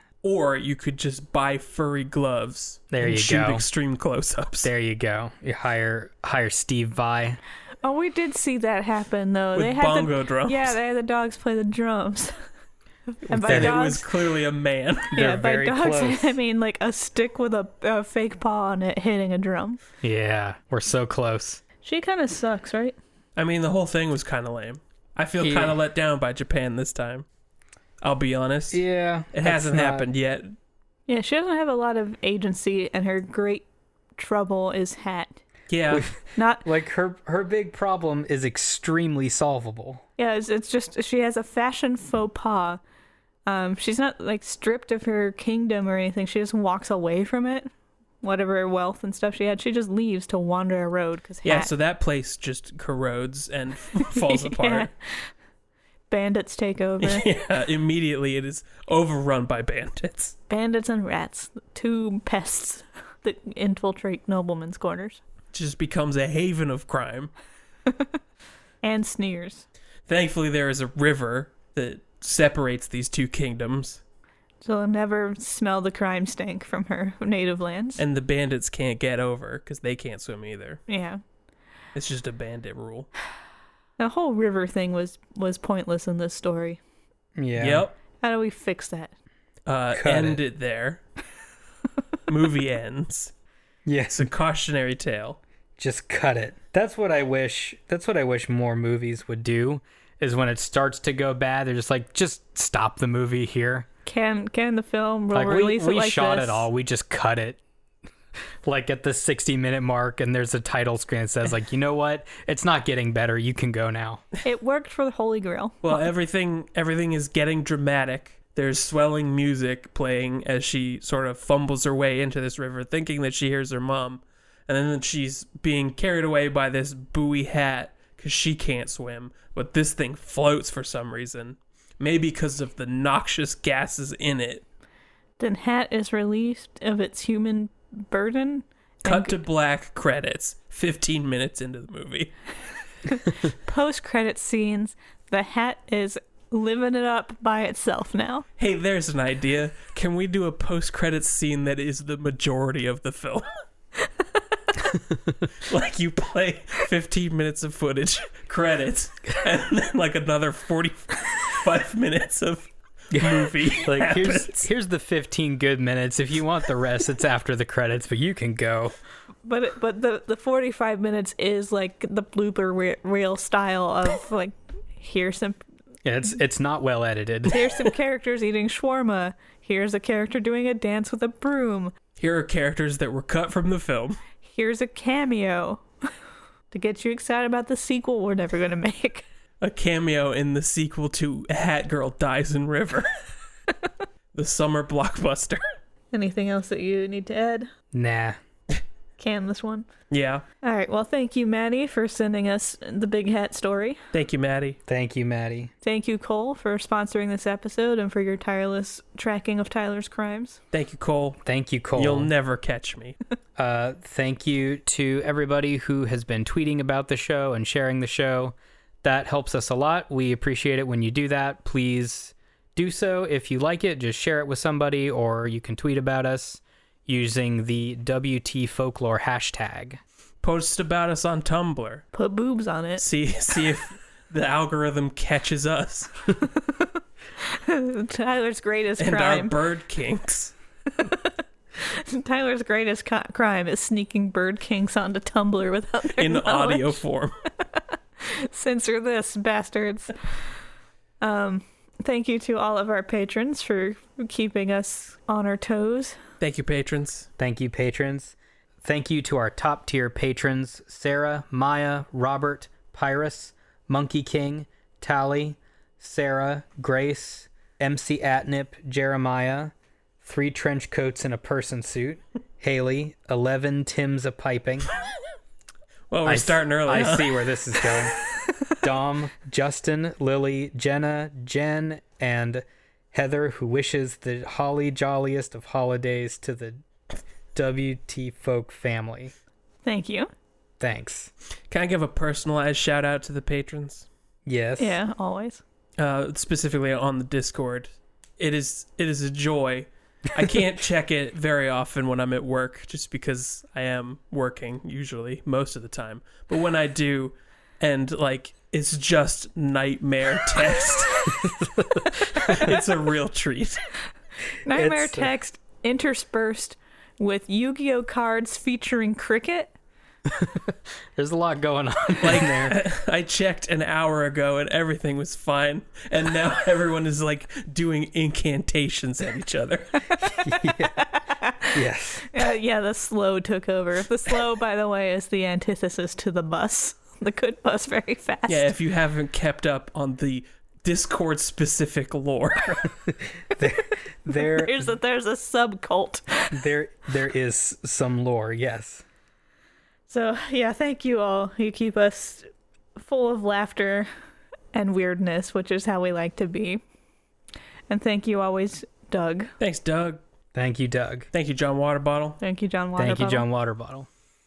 Or you could just buy furry gloves There and you shoot go. extreme close ups. There you go. You hire hire Steve Vai. oh, we did see that happen though. With they had bongo the, drums. Yeah, they had the dogs play the drums. and by And it dogs, was clearly a man. yeah, They're by very dogs close. I mean like a stick with a, a fake paw on it hitting a drum. Yeah, we're so close. She kind of sucks, right? I mean, the whole thing was kind of lame. I feel Yeah. kind of let down by Japan this time. I'll be honest. Yeah, it hasn't happened yet. Yeah, she doesn't have a lot of agency, and her great trouble is hat. Yeah. Not Like her her big problem is extremely solvable. yeah, it's, it's just she has a fashion faux pas. Um, she's not like stripped of her kingdom or anything. She just walks away from it, whatever wealth and stuff she had. She just leaves to wander a road because yeah, hat. so that place just corrodes and falls apart. bandits take over. Yeah, immediately it is overrun by bandits. bandits and rats, two pests that infiltrate noblemen's quarters Just becomes a haven of crime. and sneers. Thankfully, there is a river that separates these two kingdoms, So they'll never smell the crime stink from her native lands. and the bandits can't get over because they can't swim either. yeah. It's just a bandit rule. The whole river thing was was pointless in this story. Yeah. Yep. How do we fix that? Uh, Cut end it, there. Movie ends. It's Yes. a cautionary tale. Just cut it. That's what I wish. That's what I wish more movies would do. Is when it starts to go bad, they're just like, just stop the movie here. Can can the film will like we, release we it like shot this? it all. We just cut it. Like at the 60 minute mark, and there's a title screen that says, like, you know what? It's not getting better. You can go now. It worked for the Holy Grail. Well, everything everything is getting dramatic. There's swelling music playing as she sort of fumbles her way into this river, thinking that she hears her mom, and then she's being carried away by this buoy hat because she can't swim. But this thing floats for some reason, maybe because of the noxious gases in it. Then Hat is released of its human burden. Cut to black credits. Fifteen minutes into the movie, Post credit scenes, the Hat is living it up by itself now. hey, there's an idea. Can we do a post-credits scene that is the majority of the film? like you play 15 minutes of footage credits and then like another 45 minutes of movie Like, here's, happens. here's the 15 good minutes. If you want the rest, it's after the credits, but you can go. But it, but the the 45 minutes is like the blooper re- reel style of like here's some Yeah, it's, it's not well edited. here's some characters eating shawarma. Here's a character doing a dance with a broom. here are characters that were cut from the film here's a cameo to get you excited about the sequel we're never going to make. a cameo in the sequel to hat girl dies in river the summer blockbuster Anything else that you need to add? Nah. Can this one? yeah All right. Well, thank you, Maddie, for sending us the Big Hat story. thank you maddie Thank you, Maddie. Thank you, Cole, for sponsoring this episode and for your tireless tracking of Tyler's crimes. thank you cole Thank you, Cole. you'll never catch me Uh, thank you to everybody who has been tweeting about the show and sharing the show. That helps us a lot. We appreciate it when you do that. Please do so. If you like it, just share it with somebody, or you can tweet about us using the WT Folklore hashtag. post about us on tumblr Put boobs on it. see see if the algorithm catches us Tyler's greatest and our crime. bird kinks. Tyler's greatest co- crime is sneaking bird kinks onto Tumblr without their in knowledge. audio form. censor this bastards um thank you to all of our patrons for keeping us on our toes Thank you, patrons. Thank you, patrons. Thank you to our top tier patrons Sarah, Maya, Robert, Pyrus, Monkey King, Tally, Sarah, Grace, MC Atnip, Jeremiah, three trench coats and a person suit. Haley, 11 Tim's of piping. Well, we're I s- starting early. I huh? see where this is going. Dom, Justin, Lily, Jenna, Jen, and Heather, who wishes the holly jolliest of holidays to the WT Folk family. Thank you. Thanks. Can I give a personalized shout out to the patrons? Yes. Yeah, always. uh, specifically on the Discord. It is it is a joy. I can't check it very often when I'm at work, just because I am working usually most of the time. But when I do, and like it's just nightmare text. it's a real treat. Nightmare It's, uh, text interspersed with Yu-Gi-Oh cards featuring cricket. There's a lot going on like, in there. I checked an hour ago and everything was fine, and now everyone is like doing incantations at each other. yes. Uh, yeah, the slow took over. The slow, by the way, is the antithesis to the bus. The good bus very fast. Yeah, if you haven't kept up on the Discord specific lore. There There's a there's a sub cult. there there is some lore, yes. So yeah, thank you all. You keep us full of laughter and weirdness, which is how we like to be. And thank you always, Doug. Thanks, Doug. Thank you, Doug. Thank you, John Waterbottle. Thank you, John. Thank you, Waterbottle. John Waterbottle.